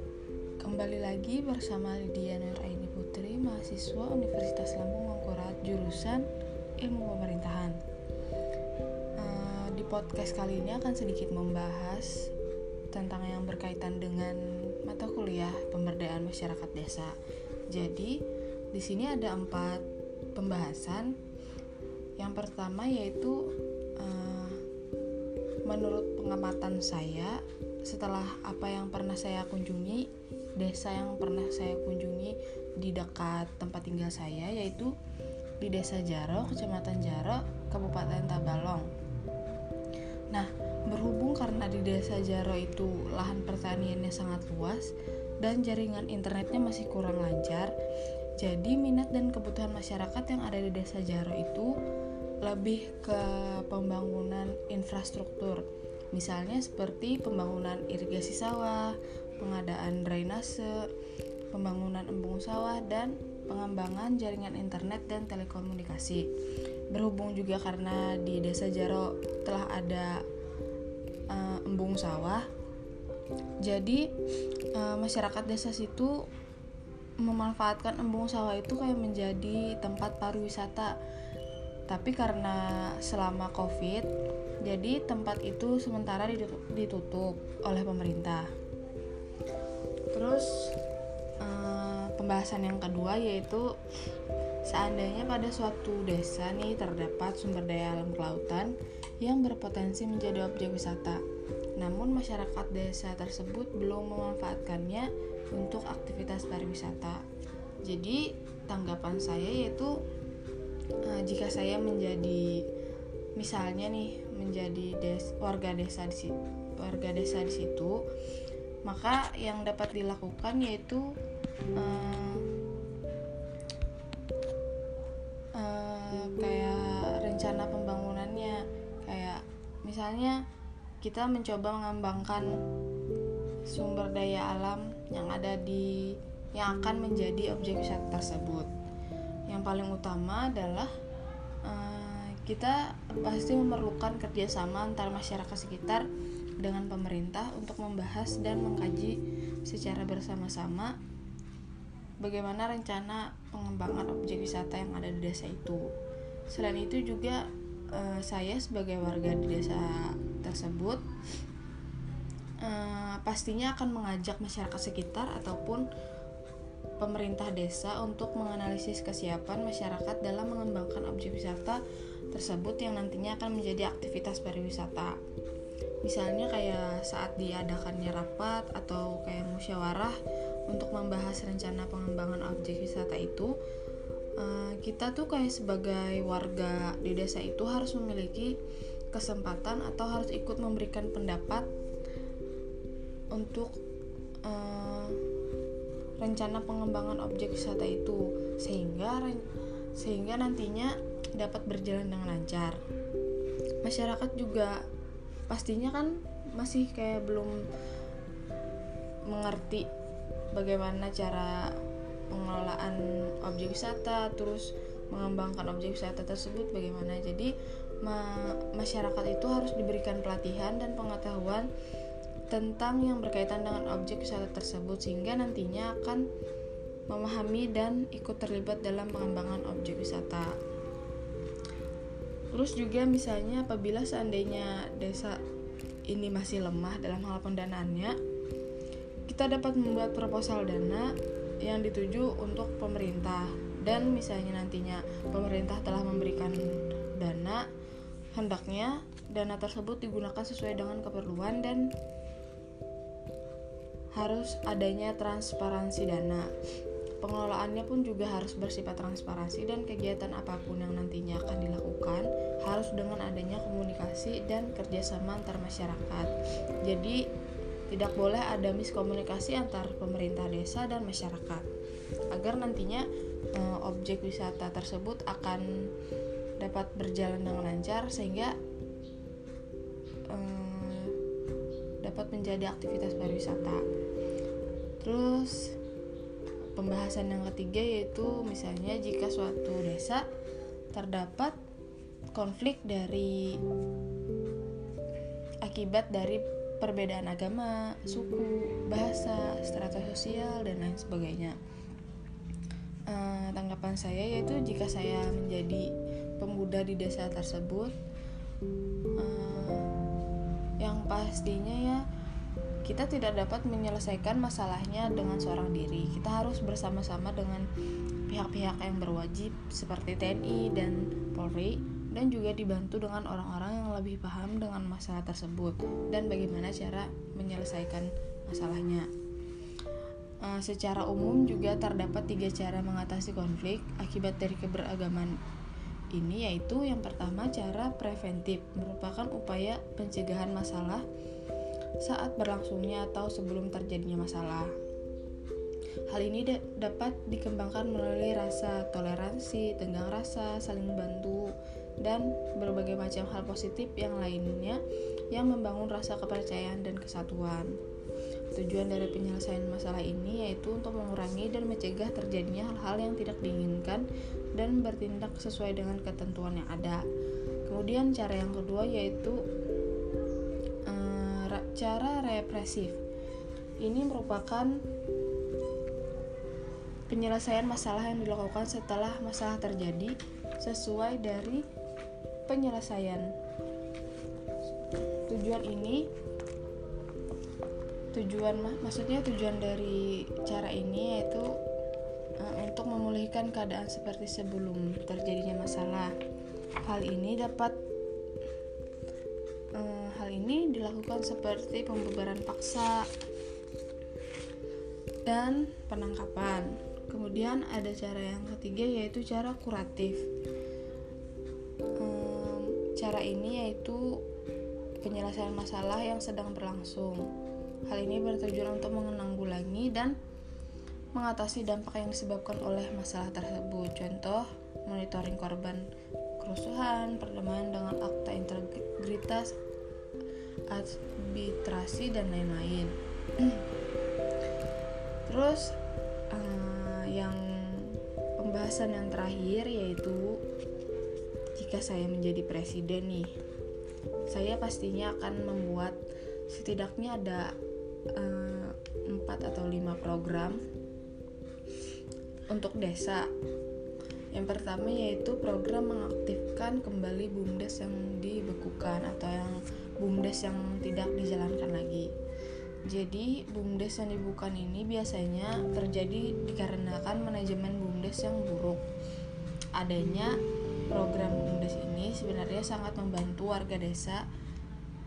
Kembali lagi bersama Lydia Nuraini Putri Mahasiswa Universitas Lampung Mangkurat Jurusan Ilmu Pemerintahan. Uh, Di podcast kali ini akan sedikit membahas Tentang yang berkaitan dengan mata kuliah pemberdayaan masyarakat desa. Jadi di sini ada empat pembahasan Yang pertama yaitu menurut pengamatan saya setelah apa yang pernah saya kunjungi desa yang pernah saya kunjungi di dekat tempat tinggal saya yaitu di Desa Jaro, Kecamatan Jaro, Kabupaten Tabalong. Nah, berhubung karena di Desa Jaro itu lahan pertaniannya sangat luas dan jaringan internetnya masih kurang lancar, jadi minat dan kebutuhan masyarakat yang ada di Desa Jaro itu lebih ke pembangunan infrastruktur misalnya seperti pembangunan irigasi sawah, pengadaan drainase, pembangunan embung sawah, dan pengembangan jaringan internet dan telekomunikasi. Berhubung juga karena di Desa Jaro telah ada uh, embung sawah, jadi uh, masyarakat desa situ memanfaatkan embung sawah itu kayak menjadi tempat pariwisata tapi karena selama covid jadi tempat itu sementara ditutup oleh pemerintah. Terus eh, pembahasan yang kedua yaitu seandainya pada suatu desa nih terdapat sumber daya alam kelautan yang berpotensi menjadi objek wisata namun masyarakat desa tersebut belum memanfaatkannya untuk aktivitas pariwisata. Jadi tanggapan saya yaitu uh, jika saya menjadi misalnya nih menjadi des, warga desa di warga desa di situ maka yang dapat dilakukan yaitu uh, uh, kayak rencana pembangunannya. Kayak misalnya kita mencoba mengembangkan sumber daya alam yang ada di yang akan menjadi objek wisata tersebut yang paling utama adalah uh, kita pasti memerlukan kerjasama antara masyarakat sekitar dengan pemerintah untuk membahas dan mengkaji secara bersama-sama bagaimana rencana pengembangan objek wisata yang ada di desa itu. Selain itu juga uh, saya sebagai warga di desa tersebut uh, pastinya akan mengajak masyarakat sekitar ataupun pemerintah desa untuk menganalisis kesiapan masyarakat dalam mengembangkan objek wisata tersebut yang nantinya akan menjadi aktivitas pariwisata. Misalnya kayak saat diadakannya rapat atau kayak musyawarah untuk membahas rencana pengembangan objek wisata itu, eh, kita tuh kayak sebagai warga di desa itu harus memiliki kesempatan atau harus ikut memberikan pendapat untuk uh, rencana pengembangan objek wisata itu sehingga sehingga nantinya dapat berjalan dengan lancar. Masyarakat juga pastinya kan masih kayak belum mengerti bagaimana cara pengelolaan objek wisata terus mengembangkan objek wisata tersebut bagaimana jadi ma masyarakat itu harus diberikan pelatihan dan pengetahuan tentang yang berkaitan dengan objek wisata tersebut sehingga nantinya akan memahami dan ikut terlibat dalam pengembangan objek wisata. Terus juga misalnya apabila seandainya desa ini masih lemah dalam hal pendanaannya, kita dapat membuat proposal dana yang dituju untuk pemerintah dan misalnya nantinya pemerintah telah memberikan dana, hendaknya dana tersebut digunakan sesuai dengan keperluan dan harus adanya transparansi dana. Pengelolaannya pun juga harus bersifat transparansi dan kegiatan apa pun yang nantinya akan dilakukan harus dengan adanya komunikasi dan kerjasama antar masyarakat. Jadi tidak boleh ada miskomunikasi antar pemerintah desa dan masyarakat agar nantinya e, objek wisata tersebut akan dapat berjalan dengan lancar sehingga e, dapat menjadi aktivitas pariwisata. Terus pembahasan yang ketiga yaitu misalnya jika suatu desa terdapat konflik dari akibat dari perbedaan agama, suku, bahasa, strata sosial dan lain sebagainya. Uh, tanggapan saya yaitu jika saya menjadi pemuda di desa tersebut, yang pastinya ya kita tidak dapat menyelesaikan masalahnya dengan seorang diri. Kita harus bersama-sama dengan pihak-pihak yang berwajib seperti TNI dan Polri dan juga dibantu dengan orang-orang yang lebih paham dengan masalah tersebut dan bagaimana cara menyelesaikan masalahnya. Uh, secara umum juga terdapat tiga cara mengatasi konflik akibat dari keberagaman ini yaitu yang pertama cara preventif merupakan upaya pencegahan masalah saat berlangsungnya atau sebelum terjadinya masalah. Hal ini dapat dikembangkan melalui rasa toleransi, tenggang rasa, saling bantu, dan berbagai macam hal positif yang lainnya yang membangun rasa kepercayaan dan kesatuan. Tujuan dari penyelesaian masalah ini yaitu untuk mengurangi dan mencegah terjadinya hal-hal yang tidak diinginkan dan bertindak sesuai dengan ketentuan yang ada. Kemudian cara yang kedua yaitu uh, cara represif. Ini merupakan penyelesaian masalah yang dilakukan setelah masalah terjadi sesuai dari penyelesaian. Tujuan ini tujuan maksudnya tujuan dari cara ini yaitu uh, untuk memulihkan keadaan seperti sebelum terjadinya masalah. Hal ini dapat uh, hal ini dilakukan seperti pembubaran paksa dan penangkapan. Kemudian ada cara yang ketiga yaitu cara kuratif. Cara ini yaitu penyelesaian masalah yang sedang berlangsung. Hal ini bertujuan untuk menanggulangi dan mengatasi dampak yang disebabkan oleh masalah tersebut. Contoh, monitoring korban kerusuhan, perdamaian dengan akta integritas, arbitrasi dan lain-lain. Terus uh, yang pembahasan yang terakhir yaitu jika saya menjadi presiden nih saya pastinya akan membuat setidaknya ada uh, atau lima program untuk desa yang pertama yaitu program mengaktifkan kembali BUMDes yang dibekukan atau yang BUMDes yang tidak dijalankan lagi jadi BUMDes yang dibuka ini biasanya terjadi dikarenakan manajemen BUMDes yang buruk. Adanya program BUMDes ini sebenarnya sangat membantu warga desa